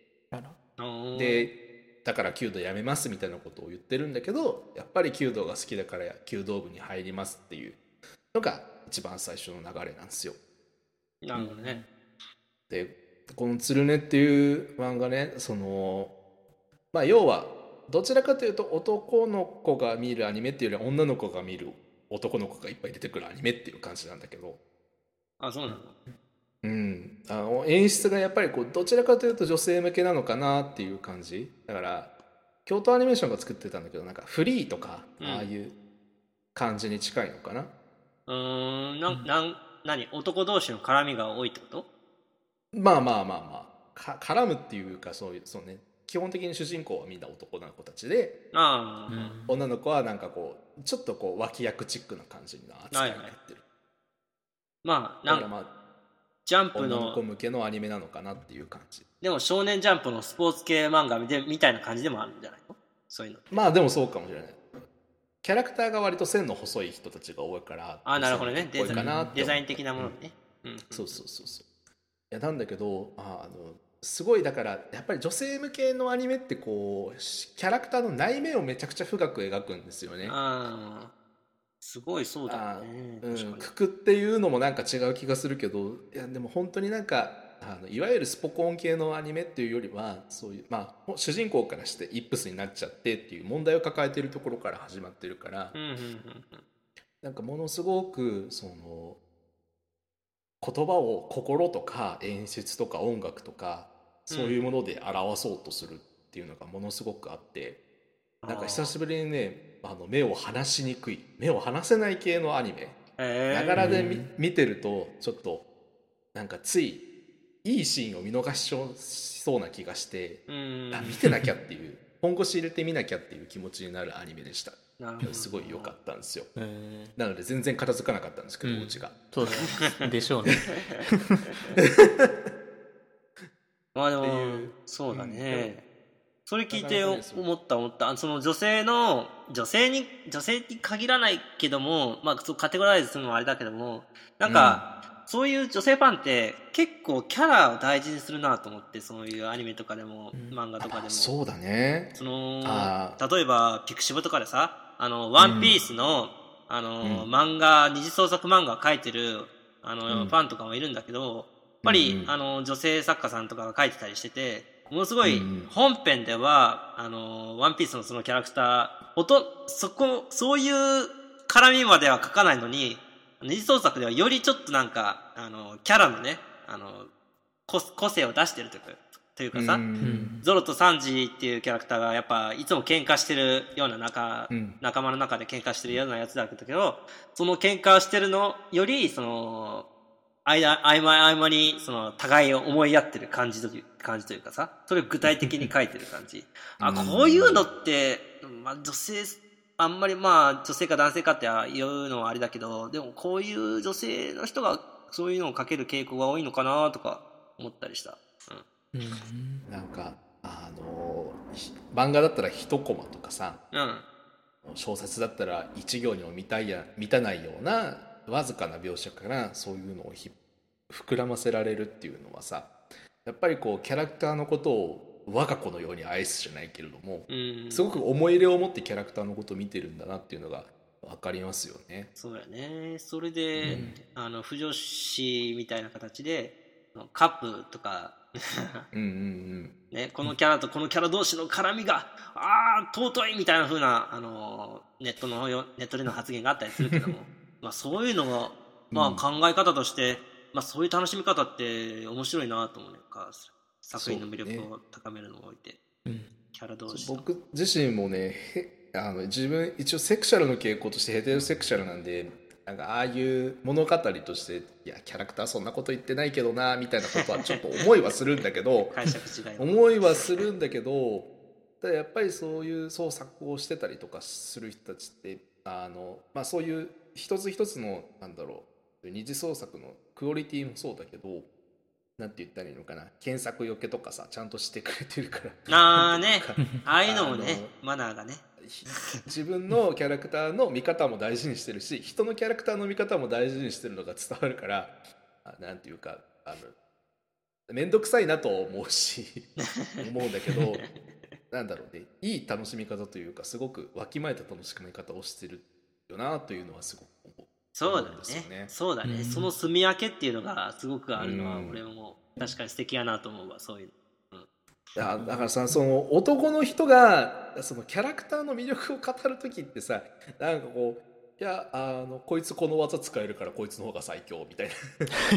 あらあー、でだから弓道やめますみたいなことを言ってるんだけどやっぱり弓道が好きだから弓道部に入りますっていうのが一番最初の流れなんですよ。なるほどね。でこの「つるね」っていう漫画ねそのまあ要はどちらかというと男の子が見るアニメっていうよりは女の子が見る男の子がいっぱい出てくるアニメっていう感じなんだけど。あ、そうなの。うん、あの演出がやっぱりこうどちらかというと女性向けなのかなっていう感じだから京都アニメーションが作ってたんだけどなんかフリーとかうんああいう感じに近いのかな、うーん、なん、なん、何男同士の絡みが多いってことまあまあまあまあか絡むっていうかそういうそう、ね、基本的に主人公はみんな男の子たちであうあ、ん女の子はなんかこうちょっとこう脇役チックな感じの扱いになってる、まあ、だなかんらか、まジャンあプ女のの子、向けのアニメなのかなっていう感じでも少年ジャンプのスポーツ系漫画でみたいな感じでもあるんじゃないのそういうの。まあでもそうかもしれないキャラクターが割と線の細い人たちが多いからあーなるほどね多いかなって思うデザイン的なものね。うん。そうそうそうそういやなんだけどあーあのすごいだからやっぱり女性向けのアニメってこうしキャラクターの内面をめちゃくちゃ深く描くんですよねああ、すごいそうだよね。うん確かにくくっていうのもなんか違う気がするけどいやでも本当になんかあのいわゆるスポコン系のアニメっていうよりはそういう、まあ、主人公からしてイップスになっちゃってっていう問題を抱えてるところから始まってるから、うんうんうんうん。なんかものすごくその言葉を心とか演出とか音楽とかそういうもので表そうとするっていうのがものすごくあって、なんか久しぶりにねあの目を離しにくい目を離せない系のアニメえなーがらでう見ん見てるとちょっとなんかついいいシーンを見逃しそうな気がして、うん。あ見てなきゃっていう本腰入れてみなきゃっていう気持ちになるアニメでしたなるほどすごい良かったんですよえーなので全然片付かなかったんですけど、ううんちが。そうだねでしょうねまあでもっていうそうだうんでもね、それ聞いてなかなか思ねそうった思ったあその女性の女性に女性に限らないけどもまあそうカテゴライズするのはあれだけどもなんか、そういう女性ファンって結構キャラを大事にするなと思ってそういうアニメとかでも、うん漫画とかでもそうだね。そのあ例えばピクシブとかでさ「あのワンピースの、あのうん漫画二次創作漫画描いてるあの、うんファンとかもいるんだけどやっぱり、うんうんあの女性作家さんとかが描いてたりしててものすごいうんうん本編では「あのワンピースのそのキャラクターほとそこそういう絡みまでは描かないのに二次創作ではよりちょっとなんかあのキャラのねあの個個性を出してるというかというかさ、うんゾロとサンジっていうキャラクターがやっぱいつも喧嘩してるような仲,、うん仲間の中で喧嘩してるようなやつだけどその喧嘩してるのよりその間、合間合間に、その、互いを思いやってる感じという、感じというかさ、それを具体的に書いてる感じ。あ、うんこういうのって、まあ、女性、あんまりまあ、女性か男性かって言うのはあれだけど、でもこういう女性の人が、そういうのを書ける傾向が多いのかなとか思ったりした。なんかあのひ漫画だったら一コマとかさうん。小説だったら一行にも満たいや満たないようなわずかな描写からそういうのをひ膨らませられるっていうのはさやっぱりこうキャラクターのことを我が子のように愛すじゃないけれどもうん。すごく思い入れを持ってキャラクターのことを見てるんだなっていうのが分かりますよね。そうやね。それで、うんあの、不女子みたいな形で、カップとか、うんうんうんね、このキャラとこのキャラ同士の絡みが、ああ、尊いみたいな風な、あのー、ネットのよ、ネットでの発言があったりするけど も、まあそういうのが、まあ考え方として、まあそういう楽しみ方って面白いなと思うね。か作品の魅力を高めるのを置いて、うんキャラ同士の。僕自身もねへあの自分一応セクシャルの傾向としてヘテロセクシャルなんでなんかああいう物語としていやキャラクターそんなこと言ってないけどなみたいなことはちょっと思いはするんだけど解釈違いも。思いはするんだけどただやっぱりそういう創作をしてたりとかする人たちってあの、まあ、そういう一つ一つのなんだろう二次創作のクオリティもそうだけどなんて言ったらいいのかな検索よけとかさちゃんとしてくれてるからああねなんていうか、ああいうのもねあの、マナーがね。ひ自分のキャラクターの見方も大事にしてるし人のキャラクターの見方も大事にしてるのが伝わるからあなんていうかあの面倒くさいなと思うし思うんだけどなんだろうねいい楽しみ方というかすごくわきまえた楽しみ方をしてるよなというのはすごく思う。そうそうでだすよね。ねそうだね、うんその住み分けっていうのがすごくあるのは、うん俺も確かに素敵やなと思うわ、そういうの。いやだからさその男の人がそのキャラクターの魅力を語る時ってさなんかこういやあのこいつこの技使えるからこいつの方が最強みたい